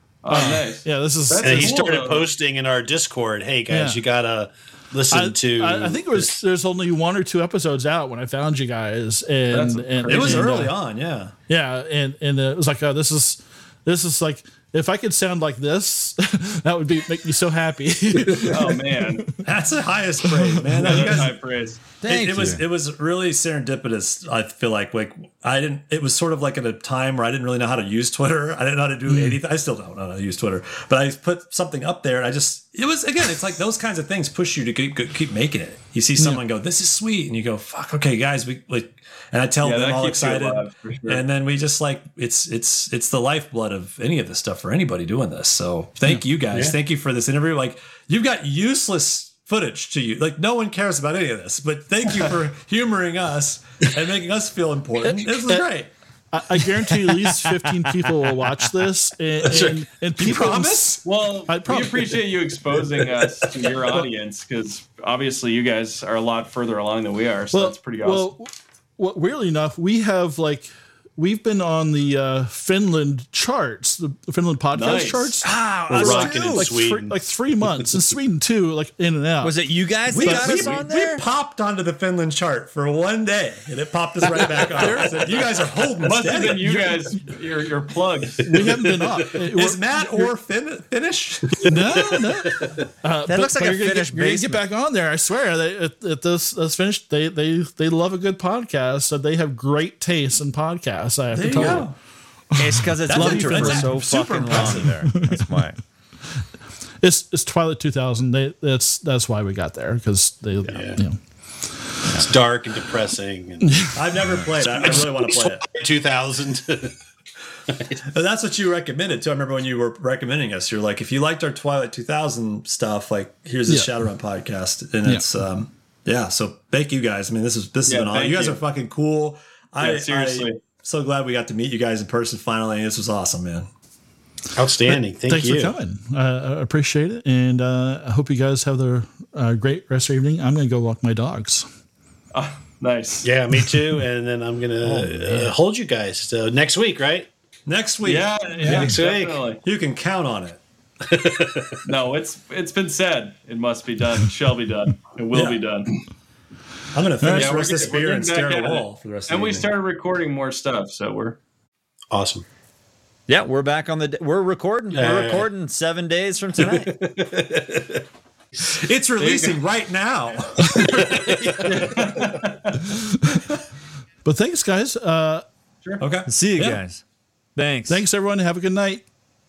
Oh, nice. Yeah, this is. That's And he cool, started though. posting in our Discord, "Hey guys, Yeah. you gotta listen I, to." I, I think it was there's only one or two episodes out when I found you guys, and and it was and, early uh, on, yeah. Yeah, and and uh, it was like, oh, this is this is like if I could sound like this, that would be make me so happy. Oh man, That's the highest praise, man. You that's guys- high praise. Thank it, it was it was really serendipitous. I feel like like I didn't. It was sort of like at a time where I didn't really know how to use Twitter. I didn't know how to do anything. I still don't know how to use Twitter, but I put something up there, and I just it was again. It's like those kinds of things push you to keep keep making it. you see someone go, "This is sweet," and you go, "Fuck, okay, guys, we like," and I tell Yeah, them all excited, alive, sure. and then we just like it's it's it's the lifeblood of any of this stuff for anybody doing this. So thank you guys, thank you for this interview. Like you've got useless footage to you, like no one cares about any of this, but thank you for humoring us and making us feel important. This is great. I, I guarantee at least 15 people will watch this. And, and, and You people promise? Well, I we appreciate you exposing us to your audience because obviously you guys are a lot further along than we are. So that's pretty awesome. Well, well, weirdly enough, we have like we've been on the uh, Finland charts, the Finland podcast Nice. charts. Ah, We're rocking in like Sweden. Three, like three months in Sweden too, like in and out. Was it you guys We, that got we, us on we popped onto the Finland chart for one day, and it popped us right back on. So you guys are holding Must have been you guys, your your plugs. We haven't been up. It- Is we're- Matt Orr fin- Finnish? no, no. Uh, That looks like but a you're gonna Finnish get, you're gonna get back on there. I swear. They, at, at this, this finished. They, they, they love a good podcast. So they have great taste in podcasts. I have There to you tell go. you. It's because it's That's winter for so Super fucking long there. That's why. It's it's Twilight 2000. They, that's that's why we got there because they, you know. It's dark and depressing. And I've never played. I, I really want to play it. 2000. But that's what you recommended too. I remember when you were recommending us. You're like, if you liked our Twilight 2000 stuff, like here's the Yeah. Shadowrun podcast, and Yeah. it's um, yeah. So thank you guys. I mean, this is this has Yeah, been awesome. thank You guys you. are fucking cool. I Yeah, seriously. I, so glad we got to meet you guys in person finally. This was awesome, man. Outstanding. Thank Thanks you. for coming. Uh, I appreciate it, and uh, I hope you guys have the uh, great rest of your evening. I'm going to go walk my dogs. Nice. Yeah, me too. And then I'm going to uh, hold you guys. So next week, right? Next week, Yeah, yeah, Next week. you can count on it. No, it's it's been said. It must be done. It shall be done. It will Yeah. be done. I'm gonna finish Yeah, the rest of this beer and getting stare at the wall for the rest And of the day. And we evening. started recording more stuff, so we're Awesome. Yeah, we're back on the. We're recording. Yeah. We're recording seven days from tonight. It's releasing right now. But thanks, guys. Uh, okay. See you Yeah. guys. Thanks. thanks, everyone. Have a good night.